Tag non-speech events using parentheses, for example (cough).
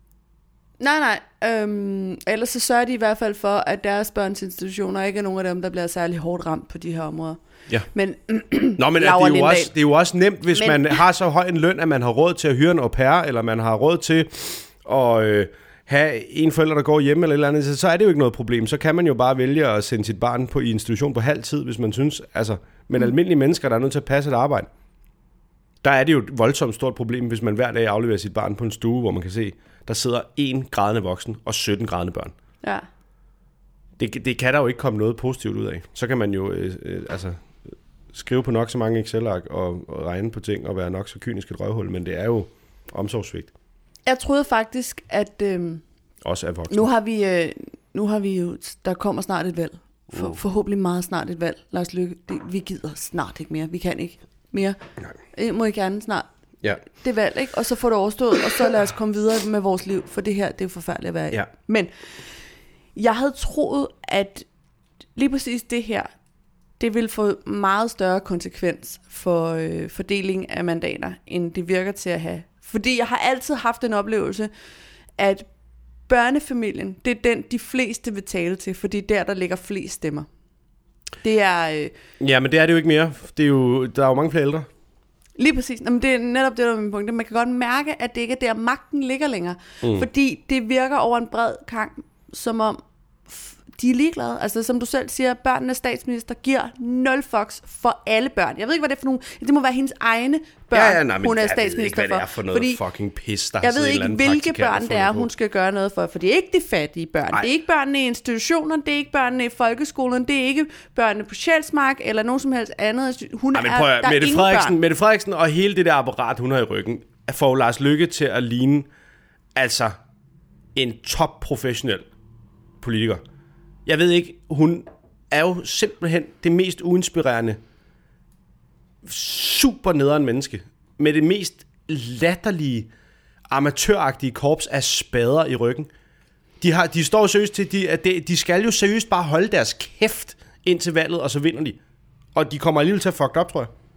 Nej, nej. Øhm, ellers så sørger de i hvert fald for, at deres børns institutioner ikke er nogen af dem, der bliver særlig hårdt ramt på de her områder. Ja. Men (clears throat) Nå, men det Laura er, jo Lindahl. også, det er jo også nemt, hvis men... Men- man har så høj en løn, at man har råd til at hyre en au pair, eller man har råd til at øh, have en forælder, der går hjemme, eller et eller andet, så, så er det jo ikke noget problem. Så kan man jo bare vælge at sende sit barn på i institution på halv tid, hvis man synes. Altså, men mm. almindelige mennesker, der er nødt til at passe et arbejde, der er det jo et voldsomt stort problem, hvis man hver dag afleverer sit barn på en stue, hvor man kan se, der sidder en grædende voksen og 17 grædende børn. ja. Det, det kan der jo ikke komme noget positivt ud af. Så kan man jo øh, øh, altså, skrive på nok så mange Excel-ark og, og regne på ting og være nok så kynisk et røvhul, men det er jo omsorgsvigt. Jeg troede faktisk, at... Øhm, Også af voksne. Nu har vi, øh, nu har vi jo, der kommer snart et valg. For, Uh. Forhåbentlig meget snart et valg. Lars Lykke, det, vi gider snart ikke mere. Vi kan ikke mere. Nej. Øh, må I gerne snart Ja. det valg, ikke? Og så får det overstået, og så lad os komme videre med vores liv, for det her, det er jo forfærdeligt at være i. Ja. Men jeg havde troet, at lige præcis det her, det vil få meget større konsekvens for øh, fordeling af mandater, end det virker til at have. Fordi jeg har altid haft den oplevelse, at Børnefamilien, det er den, de fleste vil tale til, for det er der, der ligger flest stemmer. Det er... Øh, Ja, men det er det jo ikke mere. Det er jo, der er jo mange flere ældre. Lige præcis. Jamen, det er netop det, der er min pointe. Man kan godt mærke, at det ikke er der, magten ligger længere. Mm. Fordi det virker over en bred kamp, som om f- de er ligeglade. Altså, som du selv siger, børnenes statsminister giver nul fucks for alle børn. Jeg ved ikke, hvad det er for nogle... Det må være hendes egne børn, ja, ja, nej, men hun er jeg ved statsminister ikke, hvad det for. er for noget Fordi fucking pis, der har jeg siddet ved en ikke, eller anden hvilke praktikant og børn det fundet er, på. hun skal gøre noget for. For det er ikke de fattige børn. Nej. Det er ikke børnene i institutionerne, det er ikke børnene i folkeskolen, det er ikke børnene på Sjælsmark eller nogen som helst andet. Hun Ej, men er, prøv at, der er Mette, ingen Frederiksen, børn. Mette Frederiksen og hele det der apparat, hun har i ryggen, får Lars Lykke til at ligne altså en topprofessionel politiker. Jeg ved ikke, hun er jo simpelthen det mest uinspirerende, super nederen menneske, med det mest latterlige, amatøragtige korps af spader i ryggen. De, har, de står seriøst til, de, at de, de skal jo seriøst bare holde deres kæft indtil valget, og så vinder de. Og de kommer alligevel til at fuck det op, tror jeg.